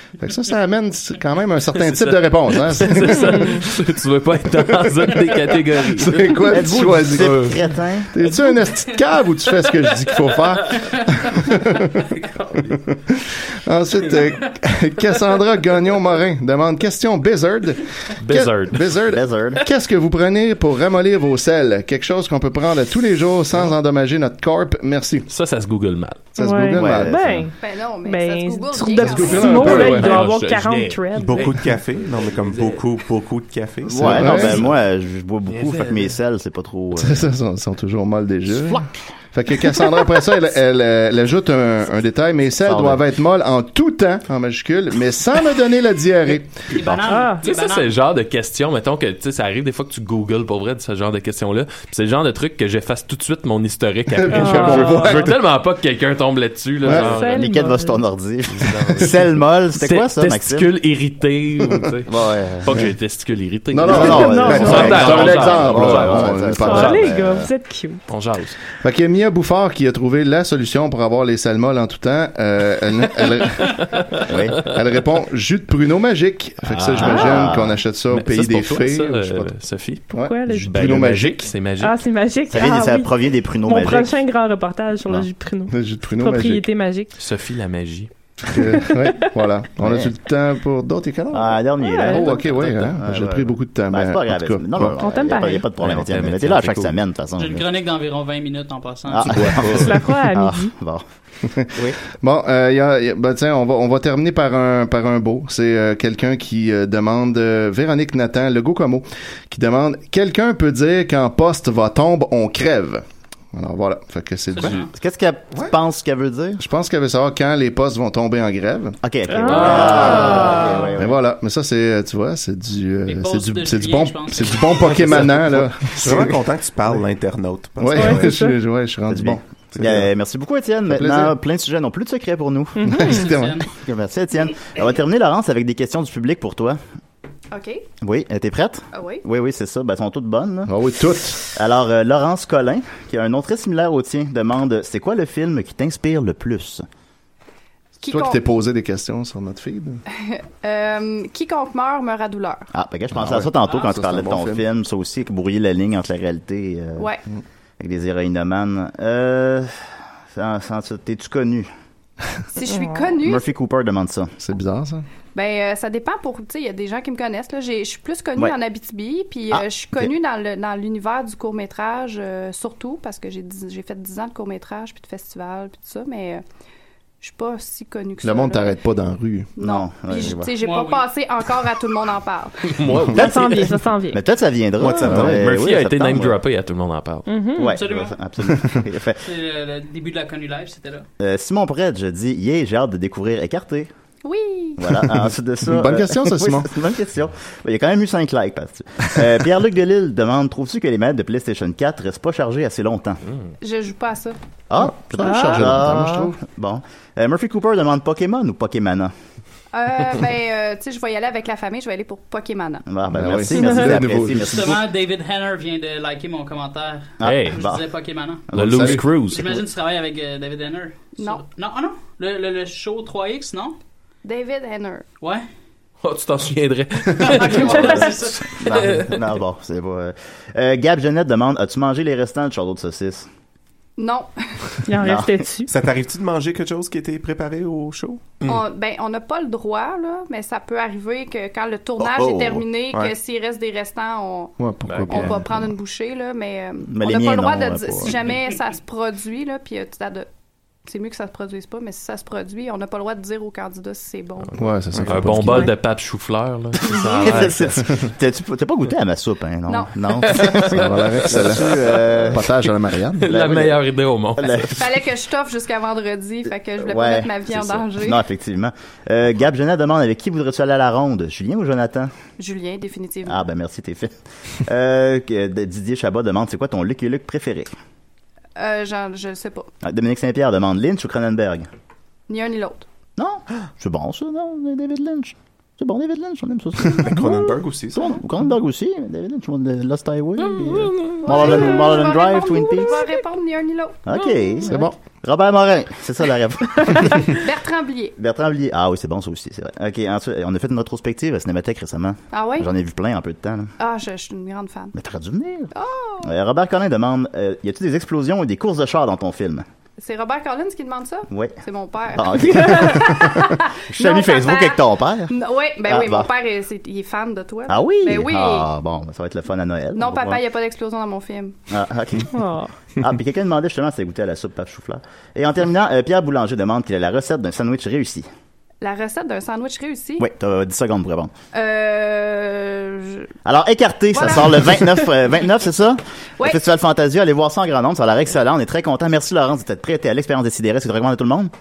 Fait que ça, ça amène quand même un certain C'est type ça. de réponse. Hein? C'est ça. tu veux pas être dans une des catégories. C'est quoi que tu choisis? crétin? T'es-tu un esti de cave ou tu fais ce que je dis qu'il faut faire? Ensuite, euh, Cassandra Gagnon-Morin demande question Bizard. Bizard. Que- Bizard. Qu'est-ce que vous prenez pour ramollir vos selles? Quelque chose qu'on peut prendre à tous les jours sans endommager notre corp. Merci. Ça, ça se Google mal. Ça se Ouais. google mal. Ben, Ben non, mais ben, sur bien, de quand petits même. mots, Ouais, là, ouais. il doit Ouais, avoir je- je 40 l'ai. threads. Beaucoup de café. Non, mais comme beaucoup, beaucoup de café. c'est Ouais, vrai. non, ben moi, je bois beaucoup, fait que mes selles, c'est pas trop. euh, C'est ça, ils sont, sont toujours mal déjà. Fait que Cassandra, après ça, elle, elle, euh, elle ajoute un, un détail. Mes selles Pardon. doivent être molles en tout temps, en majuscule, mais sans me donner la diarrhée. Ah, Tu sais, ça, c'est le genre de question, mettons que, tu sais, ça arrive des fois que tu googles pour vrai de ce genre de questions-là. Puis c'est le genre de truc que j'efface tout de suite mon historique après. Puis je Je veux- comprends. Je veux tellement pas que quelqu'un tombe là-dessus, là. Ouais. genre, Selle Les quêtes molle. va sur ton ordi. Selle molle, c'était quoi ça, Maxime? Testicule irrité, ou, tu sais. Ouais. Pas que j'ai des testicules irrités. Non, non, non, non, ben, c'est non, un- non, c'est un non, exemple. non, là, on- non, non, on non, est non, pas Ah, non, dedans. les gars, vous êtes cute. On jase. Fait qu'il y a Mia Bouffard qui a trouvé la solution pour avoir les selles molles en tout temps. Euh, elle, elle- Oui. elle répond jus de pruneau magique. Fait que ça, j'imagine Ah. qu'on achète ça au Mais ça, pays c'est des pour toi, fées. ça, je sais pas euh, trop. Sophie. Pourquoi le Jus de Ben, pruneau le magique. C'est magique. Ah, c'est magique. Ça vient- Ah, Ça oui. provient des pruneaux Mon magiques. prochain grand reportage sur le jus de pruneau. Le jus de pruneau magique. Propriété magique. Sophie la magie. Euh, ouais, voilà. On Ouais. a-tu le temps pour d'autres éclats? Ah, dernier, là. Oh, ok, oui. hein. Ouais, J'ai ouais, pris ouais. beaucoup de temps. Ben, mais c'est pas en grave. tout cas, Non, bon. non, On t'aime y a pas- pareil. y a pas de problème. Ouais, on Étienne. t'aime, Mais T'es là à Étienne, chaque c'est cool. semaine, de toute façon. J'ai une chronique d'environ 20 minutes en passant. Ah. Tu la feras à Ah, midi. bon. Bon, euh, y a- y a- ben, tiens, on va, on va terminer par un, par un beau. C'est euh, quelqu'un qui euh, demande, euh, Véronique Nathan, le Gocomo, qui demande « Quelqu'un peut dire qu'en poste va tombe, on crève ». Alors voilà, fait que c'est du- Qu'est-ce qu'elle tu penses qu'elle veut dire? Je pense qu'elle veut savoir quand les postes vont tomber en grève. Ok, ok. Ah. ouais, ouais, Mais ouais. voilà, mais ça c'est, euh, tu vois, c'est du, euh, Les c'est postes du, de c'est du Julien, bon, je pense. c'est du bon Pokémon là. Je suis vraiment content que tu parles l'internaute. parce Ouais, que- ouais, je, c'est ça. suis- ouais, je suis rendu du bon. Bien, merci beaucoup, Étienne. Ça fait Maintenant, plaisir. plein de sujets n'ont plus de secret pour nous. Exactement. Merci, Étienne. On va terminer, Laurence, avec des questions du public pour toi. Ah, OK. Oui, euh, t'es prête? Ah oui. Oui, oui, c'est ça. Ben, elles sont toutes bonnes. là. Ah oui, toutes. Alors, euh, Laurence Collin, qui a un nom très similaire au tien, demande C'est quoi le film qui t'inspire le plus C'est Quiconque, toi qui t'es posé des questions sur notre feed. euh, quiconque meurt meurt à douleur. Ah, ben, je pensais Ah à ça tantôt Ah, quand ça, tu c'est parlais un de bon ton film. film. Ça aussi, qui brouillait la ligne entre la réalité euh, Ouais. avec des héroïnomanes. Euh. sans- sans ça, T'es-tu connu? Si je Oh. suis connue, Murphy Cooper demande ça. C'est bizarre ça. ben euh, ça dépend pour, tu sais, il y a des gens qui me connaissent là, J'ai- je suis plus connue Ouais. en Abitibi, puis Ah, euh, je suis ok. connue dans le dans l'univers du court-métrage euh, surtout parce que j'ai dix- j'ai fait 10 ans de court-métrage puis de festival puis tout ça, mais euh, je suis pas si connue que ça. Le monde là. t'arrête pas dans la rue. Non, Puis ouais, je- je tu vois. sais, j'ai Moi, pas oui. passé encore à tout le monde en parle. Moi, oui. Ça s'en vient, ça s'en vient. Mais peut-être ça viendra. euh, Moi, de septembre. Ouais, Murphy a oui, de été septembre, name ouais. droppé, à tout le monde en parle. Mhm. Ouais, Absolument. ouais, absolument. Fait- C'est le, le début de la connu live, c'était là. euh, Simon Prête, je dis, yeah, j'ai hâte de découvrir Écarté. Oui. Voilà. Ensuite de ça. euh, Bonne question, ça, oui, Simon. c'est une bonne question. Il y a quand même eu 5 likes là-dessus. Euh, Pierre-Luc Delille demande Trouves-tu que les manettes de PlayStation 4 restent pas chargées assez longtemps Hmm. Je joue pas à ça. Ah, ça doit charger longtemps, moi, je trouve. Bon. Euh, Murphy Cooper demande Pokémon ou Pokémana Euh, ben, euh, tu sais, je vais y aller avec la famille, je vais aller pour Pokémon. Ah, ben, Ben Merci, oui. merci, De nouveau, d'apprécier, merci beaucoup. Justement, David Henner vient de liker mon commentaire. Ah, Hey. Je bon. disais Pokémon. Le Loose Salut. Cruise. J'imagine que tu travailles avec euh, David Henner. Non. Sur- Non, ah non. Le, le- le show 3X, non? David Henner. Ouais. Oh, tu t'en souviendrais. non, non, bon, c'est pas. euh, euh, Gab Jeannette demande As-tu mangé les restants du château de saucisse Non. Non. Ça t'arrive-tu de manger quelque chose qui était préparé au show? Mm. On, ben, on n'a pas le droit, là, mais ça peut arriver que quand le tournage Oh, oh, est terminé, ouais. que s'il reste des restants, on, Ouais, pourquoi Ben, on pas. va prendre une bouchée, là, mais, euh, Ben, Mais les on n'a miens, pas le droit non, de ouais, dire, pas. si jamais ça se produit, là, puis euh, tu t'as de- c'est mieux que ça se produise pas, mais si ça se produit, on n'a pas le droit de dire au candidat si c'est bon. Ouais, ça, ça fait Un pas bon du bol bien. de pâte chou-fleur, là. C'est ça, ouais. C'est- c'est- T'as-tu pas- t'as pas goûté à ma soupe, hein? Non. Non. Ça va l'air excellent. Là-dessus, euh, Potage à la Marianne. La, meilleure idée au monde. Fallait que je t'offre jusqu'à vendredi, fait que je voulais pas Ouais, mettre ma vie c'est en ça. danger. Non, effectivement. Euh, Gab Jeannette demande Avec qui voudrais-tu aller à la ronde Julien ou Jonathan Julien, définitivement. Ah, ben merci, t'es fait. Euh, que- de- Didier Chabot demande C'est quoi ton Lucky Luke préféré Euh, genre, je le sais pas. Ah, Dominique Saint-Pierre demande Lynch ou Cronenberg Ni un ni l'autre. Non? C'est bon, ça, non David Lynch. C'est bon, David Lynch, on aime ça. Ben, Cronenberg aussi, ça. Cronenberg aussi, David Lynch, on a de Lost Highway, puis, euh, Mulholland Mulholland Drive, Twin Je Peaks. vais répondre ni un ni l'autre. Ok, c'est bon. Robert Morin, c'est ça la réponse. Bertrand Blier. Bertrand Blier. Ah oui, c'est bon ça aussi, c'est vrai. Ok, ensuite, on a fait une rétrospective à Cinémathèque récemment. Ah ouais? J'en ai vu plein en peu de temps. là. Ah, je, je suis une grande fan. Ah, Mais t'aurais dû venir. Euh, Robert Collin demande euh, Y a-t-il des explosions et des courses de chars dans ton film C'est Robert Collins qui demande ça? Ouais. C'est mon père. Ah, ok. Je suis ami Non, Facebook papa. avec ton père. Non, ouais, ben Ah, oui, bon. mon père, est- c'est- il est fan de toi. Ah oui Ben oui. Ah bon, ça va être le fun à Noël. non, On va papa, il n'y voir. a Oh. pas d'explosion dans mon film. Ah, ok. Ah, puis quelqu'un demandait justement si ça goûtait à la soupe pape chou-fleur. Et en terminant, euh, Pierre Boulanger demande qu'il a la recette d'un sandwich réussi. La recette d'un sandwich réussi? Oui, t'as 10 secondes pour répondre. Euh. je- Alors, écarté, Voilà. ça sort le 29, euh, 29 c'est ça? Ouais. Le Festival Fantasia, allez voir ça en grand nombre, ça a l'air excellent, on est très content. Merci Laurence d'être prêt à l'expérience décidérée, c'est vraiment à tout le monde.